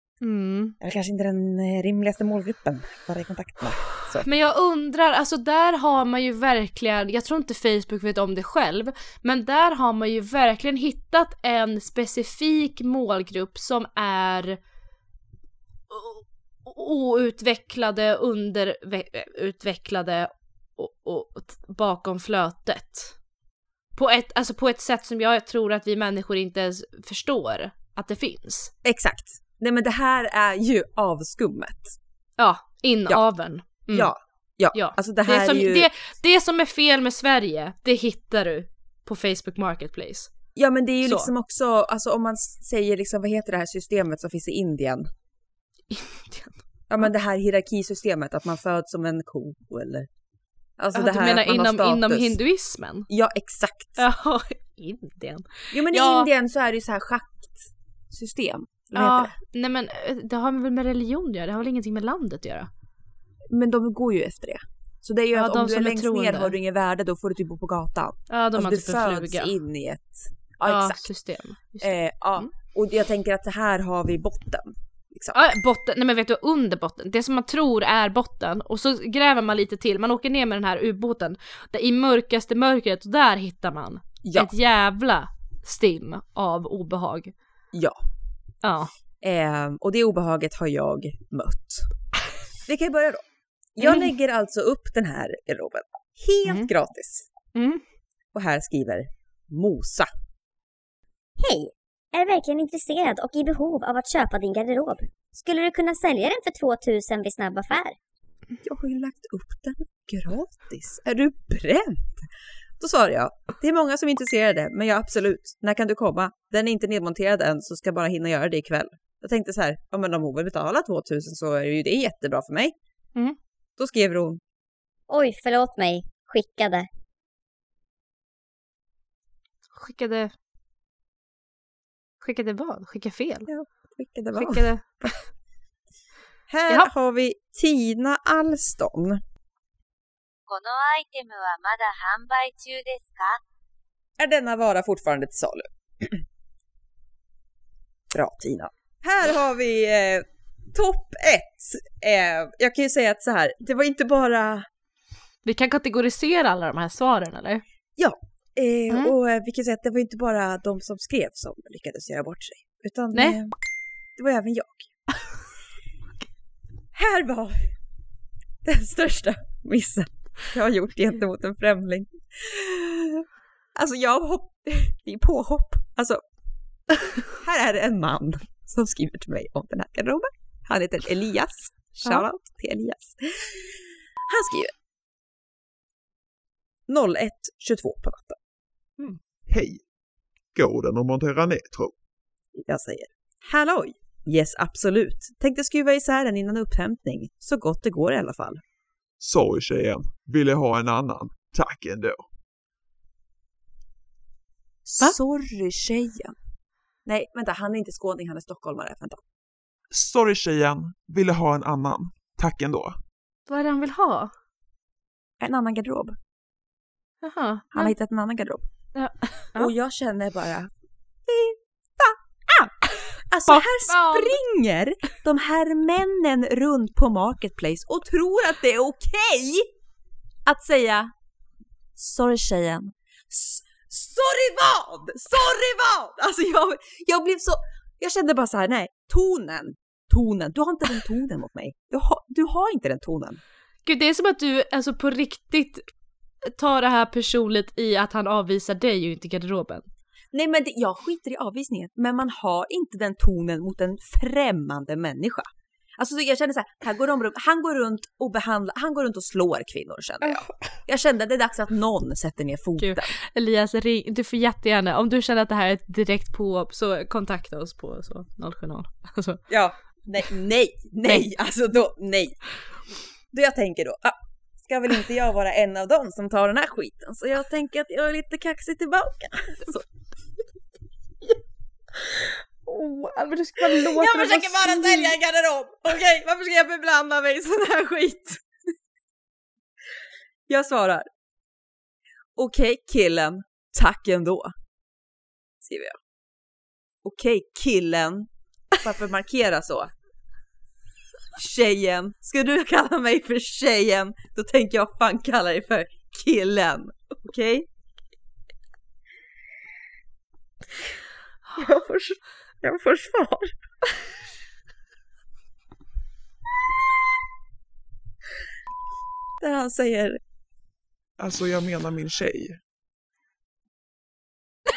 Mm. Eller kanske inte den eh, rimligaste målgruppen att vara i kontakt med. Så. Men jag undrar, alltså där har man ju verkligen, jag tror inte Facebook vet om det själv, men där har man ju verkligen hittat en specifik målgrupp som är outvecklade, underutvecklade och, och t- bakom flötet. På ett, alltså på ett sätt som jag tror att vi människor inte ens förstår att det finns. Exakt. Nej men det här är ju avskummet. Ja, inaveln. Mm. Ja, ja, Ja, Alltså det Det, här som, är ju... det, det som är fel med Sverige, det hittar du på Facebook Marketplace. Ja men det är ju Så. liksom också, alltså om man säger liksom, vad heter det här systemet som finns i Indien? Ja men det här hierarkisystemet, att man föds som en ko eller... Alltså Ja, det du menar inom, inom hinduismen? Ja exakt. Ja, Indien. Jo men i Ja. Indien så är det ju så här schaktsystem. Ja, heter nej men eh, det har väl med religion att göra, det har väl ingenting med landet att göra? det? Men de går ju efter det. Så det är ju Ja, att om du är är längst ner troende. har du inget värde, då får du typ bo på gatan. Ja, de alltså har du typ föds fluga. in i ett... Ja, Ja, exakt. system. Det. Eh, ja. Mm. Och jag tänker att det här har vi botten. Liksom. Ja, botten, nej men vet du, under botten. Det som man tror är botten och så gräver man lite till, man åker ner med den här ubåten. Där I mörkaste mörkret, och där hittar man Ja, ett jävla stim av obehag. ja. Ja. Eh, och det obehaget har jag mött. Vi kan ju börja då. Jag Mm. lägger alltså upp den här garderoben helt Mm. gratis. Mm. Och här skriver Mosa. Hej! Är verkligen intresserad och i behov av att köpa din garderob? Skulle du kunna sälja den för 2000 vid snabb affär? Jag har ju lagt upp den gratis. Är du bränd? Då svarar jag, det är många som är intresserade, men ja absolut, när kan du komma? Den är inte nedmonterad än, så ska jag bara hinna göra det ikväll. Jag tänkte så här, ja men om hon vill betala 2000 så är ju det jättebra för mig. Mm. Då skriver hon, Oj, förlåt mig. Skickade. Skickade... Skickade vad? Skickade fel? skickade vad? Skickade... Här Jaha. har vi Tina Alston. このアイテムはまだ販売中ですか Är denna vara fortfarande till salu? Bra Tina. Här har vi eh, topp ett. Eh, jag kan ju säga att så här, det var inte bara... Vi kan kategorisera alla de här svaren eller? Ja, eh, mm. och eh, vi kan säga att det var inte bara de som skrev som lyckades göra bort sig. Utan Nej. Eh, det var även jag. här var den största missen. jag har gjort gentemot en främling. Alltså jag hopp... Det är påhopp. Alltså, här är det en man som skriver till mig om den här garderoben. Han heter Elias. Shoutout till Elias. Han skriver 01.22 på natten. Hej! Går den att montera ner tro? Jag säger halloj! Yes, absolut. Tänkte skruva isär den innan upphämtning. Så gott det går i alla fall. Sorry tjejen, vill jag ha en annan? Tack ändå. Va? Sorry tjejen. Nej, vänta, han är inte skåning, han är stockholmare. Vänta. Sorry tjejen, vill jag ha en annan? Tack ändå. Vad är det han vill ha? En annan garderob. Jaha. Han har hittat en annan garderob. Ja. Och jag känner bara! Alltså här springer de här männen runt på Marketplace och tror att det är okej att säga Sorry tjejen. S- sorry vad? Sorry vad? Alltså jag, jag blev så, jag kände bara så här, nej, tonen, tonen, du har inte den tonen mot mig. Du har, du har inte den tonen. Gud, det är som att du alltså på riktigt tar det här personligt i att han avvisar dig och inte garderoben. Nej men det, jag skiter i avvisningen, men man har inte den tonen mot en främmande människa. Alltså så jag kände så här, här går de, han går runt och behandlar, han går runt och slår kvinnor kände jag. Jag kände att det är dags att någon sätter ner foten. Gud. Elias, ring, du får jättegärna, om du känner att det här är ett direkt påhopp så kontakta oss på så 070. Alltså, Ja, nej, nej, nej, alltså då, nej. Då jag tänker då, ah, ska väl inte jag vara en av dem som tar den här skiten, så jag tänker att jag är lite kaxig tillbaka. Så. Oh, men du ska bara låta Jag försöker bara sälja en garderob, okej? Varför ska jag beblanda mig i sån här skit? Jag svarar. Okej killen, tack ändå. Skriver jag. Okej killen, varför markera så? Tjejen, ska du kalla mig för tjejen, då tänker jag fan kalla dig för killen. Okej? Jag får, jag får svar. Där han säger Alltså jag menar min tjej.